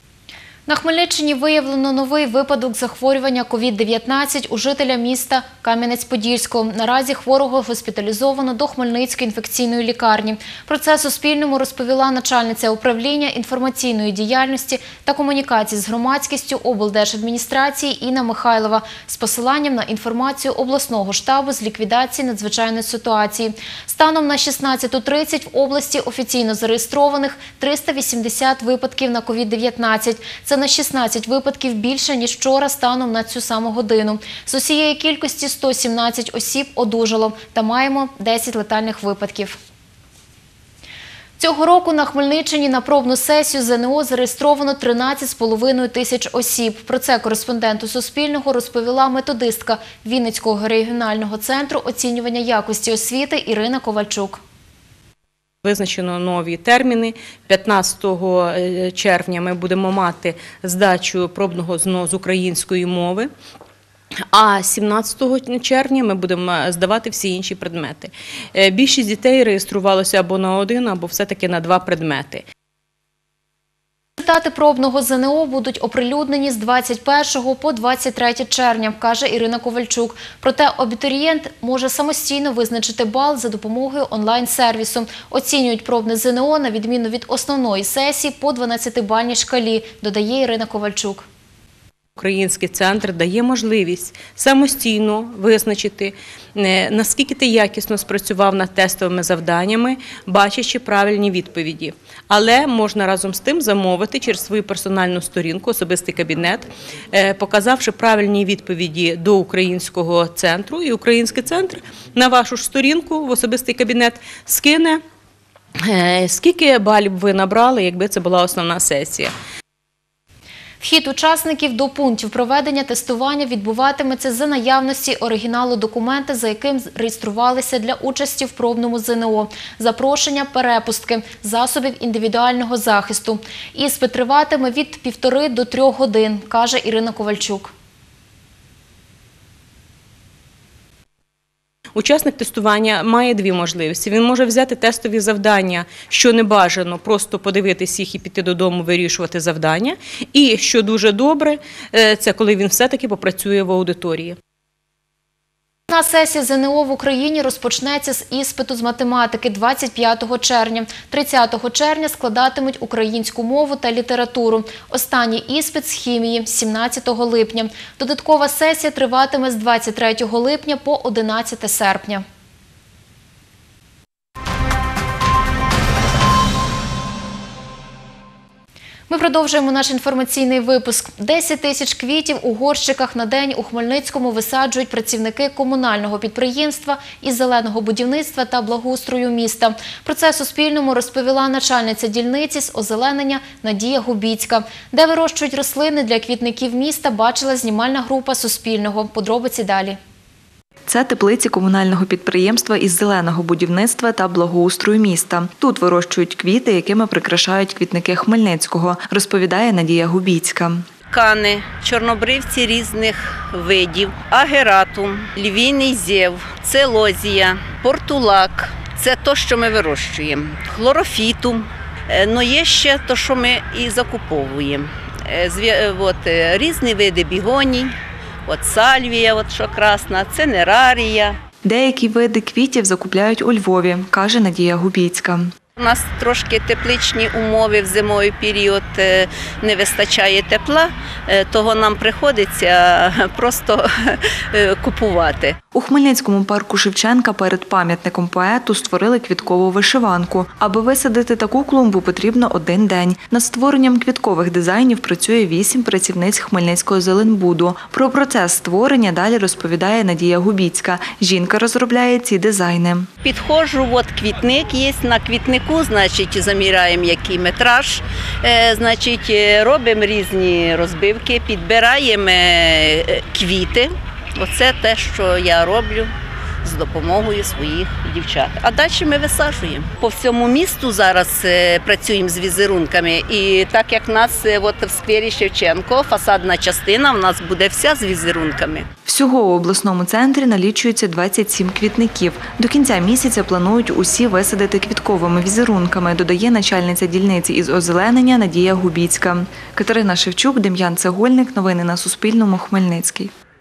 На Хмельниччині виявлено новий випадок захворювання COVID-19 у жителя міста Кам'янець-Подільського. Наразі хворого госпіталізовано до Хмельницької інфекційної лікарні. Про це Суспільному розповіла начальниця управління інформаційної діяльності та комунікації з громадськістю облдержадміністрації Інна Михайлова з посиланням на інформацію обласного штабу з ліквідації надзвичайної ситуації. Станом на 16.30 в області офіційно зареєстрованих 380 випадків на COVID-19. Це на 16 випадків більше, ніж вчора станом на цю саму годину. З усієї кількості 117 осіб одужало та маємо 10 летальних випадків. Цього року на Хмельниччині на пробну сесію ЗНО зареєстровано 13,5 тисяч осіб. Про це кореспонденту Суспільного розповіла методистка Вінницького регіонального центру оцінювання якості освіти Ірина Ковальчук. Визначено нові терміни. 15 червня ми будемо мати здачу пробного ЗНО з української мови. А 17 червня ми будемо здавати всі інші предмети. Е, Більшість дітей реєструвалося або на один, або все-таки на два предмети. Результати пробного ЗНО будуть оприлюднені з 21 по 23 червня, каже Ірина Ковальчук. Проте абітурієнт може самостійно визначити бал за допомогою онлайн-сервісу. Оцінюють пробне ЗНО на відміну від основної сесії по 12-бальній шкалі, додає Ірина Ковальчук. Український центр дає можливість самостійно визначити, е, наскільки ти якісно спрацював над тестовими завданнями, бачачи правильні відповіді. Але можна разом з тим замовити через свою персональну сторінку, особистий кабінет, е, показавши правильні відповіді до українського центру, і український центр на вашу ж сторінку в особистий кабінет скине. е, Скільки балів ви набрали, якби це була основна сесія? Вхід учасників до пунктів проведення тестування відбуватиметься за наявності оригіналу документа, за яким реєструвалися для участі в пробному ЗНО, запрошення, перепустки, засобів індивідуального захисту. Іспит триватиме від півтори до трьох годин, каже Ірина Ковальчук. Учасник тестування має дві можливості. Він може взяти тестові завдання, що не бажано, просто подивитись їх і піти додому, вирішувати завдання. І що дуже добре, е, це коли він все-таки попрацює в аудиторії. На сесія ЗНО в Україні розпочнеться з іспиту з математики 25 червня. 30 червня складатимуть українську мову та літературу. Останній іспит з хімії 17 липня. Додаткова сесія триватиме з 23 липня по 11 серпня. Ми продовжуємо наш інформаційний випуск. 10 тисяч квітів у горщиках на день у Хмельницькому висаджують працівники комунального підприємства із зеленого будівництва та благоустрою міста. Про це Суспільному розповіла начальниця дільниці з озеленення Надія Губіцька. Де вирощують рослини для квітників міста, бачила знімальна група Суспільного. Подробиці далі. Це теплиці комунального підприємства із зеленого будівництва та благоустрою міста. Тут вирощують квіти, якими прикрашають квітники Хмельницького, розповідає Надія Губіцька. Кани, чорнобривці різних видів, агератум, львіний зєв, целозія, портулак. Це то, що ми вирощуємо. Хлорофітум. Ну є ще то, що ми і закуповуємо. Е, е, От, е, різні види бігоній, от сальвія, от що красна, ценерарія. Деякі види квітів закупляють у Львові, каже Надія Губіцька. У нас трошки тепличні умови в зимовий період е, не вистачає тепла, е, того нам приходиться просто е, купувати. У Хмельницькому парку Шевченка перед пам'ятником поету створили квіткову вишиванку. Аби висадити таку клумбу, потрібно один день. Над створенням квіткових дизайнів працює вісім працівниць Хмельницького зеленбуду. Про процес створення далі розповідає Надія Губіцька. Жінка розробляє ці дизайни. Підходжу, от квітник є на квітнику, значить, заміряємо який метраж, е, значить, е, робимо різні розбивки, підбираємо е, квіти. Оце те, що я роблю з допомогою своїх дівчат. А далі ми висаджуємо. По всьому місту зараз е, працюємо з візерунками. І так як нас е, от в сквері Шевченко, фасадна частина в нас буде вся з візерунками. Всього у обласному центрі налічується 27 квітників. До кінця місяця планують усі висадити квітковими візерунками, додає начальниця дільниці із озеленення Надія Губіцька. Катерина Шевчук, Дем'ян Цегольник. Новини на Суспільному. Хмельницький.